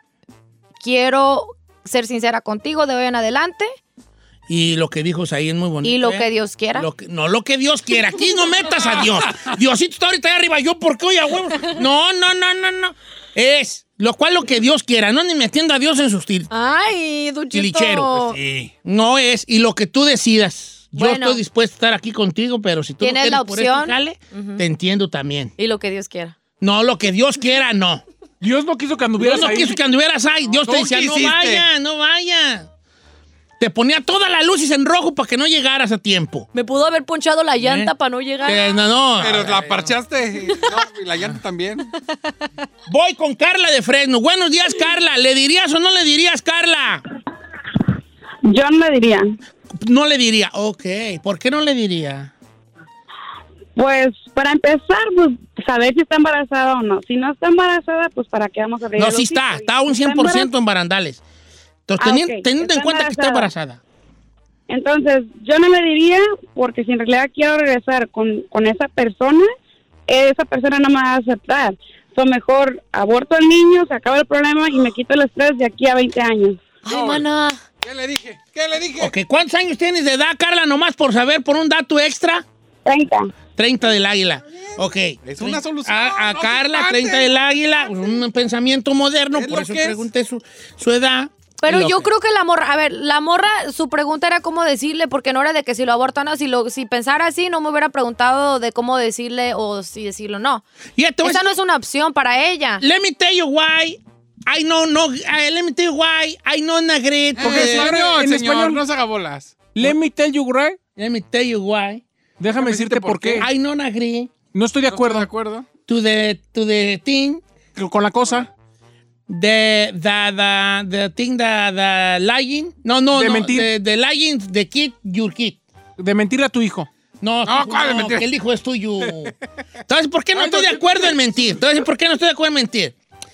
quiero ser sincera contigo de hoy en adelante Y lo que dijo ahí es muy bonito. y lo ¿eh? que Dios quiera. Lo que- no, lo que Dios quiera. Aquí no metas a Dios. Diosito está ahorita ahí arriba. ¿Yo por qué, oye, a huevos? No, no, no, no, no. Es lo cual lo que Dios quiera. No ni metiendo a Dios en sus tir- Ay, Duchito. Pues Sí. No es. Y lo que tú decidas. Yo Bueno. estoy dispuesto a estar aquí contigo, pero si tú no Tienes quieres la por este opción. Ujú. te entiendo también. Y lo que Dios quiera. No, lo que Dios quiera, no. Dios no quiso que Dios anduvieras no ahí. quiso que anduvieras ahí. Dios te decía, no vaya, no vaya. Te ponía todas las luces en rojo para que no llegaras a tiempo. Me pudo haber ponchado la llanta ¿Eh? para no llegar. Eh, no, no. Pero la parchaste y, no, y la llanta también. Voy con Carla de Fresno. Buenos días, Carla. ¿Le dirías o no le dirías, Carla? Yo no le diría. No le diría. Ok. ¿Por qué no le diría? Pues para empezar, pues saber si está embarazada o no. Si no está embarazada, pues para qué vamos a abrir No, sí está. Está un si 100% en barandales. Entonces, Ah, teniendo, ok. teniendo en cuenta que está embarazada. Entonces, yo no le diría, porque si en realidad quiero regresar con, con esa persona, esa persona no me va a aceptar. So, mejor aborto al niño, se acaba el problema y me quito el estrés de aquí a 20 años. Ay, mana. ¿Qué le dije? ¿Qué le dije? Ok, ¿cuántos años tienes de edad, Carla? Nomás por saber, por un dato extra. 30. 30 del águila. Ok. Es una solución, A, a no Carla, se espante. 30 del águila. Un pensamiento moderno, Es por eso que es. pregunté su, su edad. Pero yo creo que la morra, a ver, la morra, su pregunta era cómo decirle, porque no era de que si lo abortan o si lo, si pensara así, no me hubiera preguntado de cómo decirle o si decirlo no. A Esa no es una opción para ella. Let me tell you why. I know, no, I- let me tell you why. I know not great. En Porque español, en señor, español. no se haga bolas. Let me tell you, right? Let me tell you why. Déjame decirte por qué. I don't agree No estoy de ¿No acuerdo está de acuerdo? to the, to the thing, con la cosa. The, the, the, the thing, the, the lying. No, no, De no. mentir. The, the lying, the kid, your kid. De mentirle a tu hijo. No, No, ¿cuál no, mentir? que el hijo es tuyo. Entonces, ¿por qué no estoy de acuerdo en mentir? Entonces, ¿por qué no estoy de acuerdo en mentir?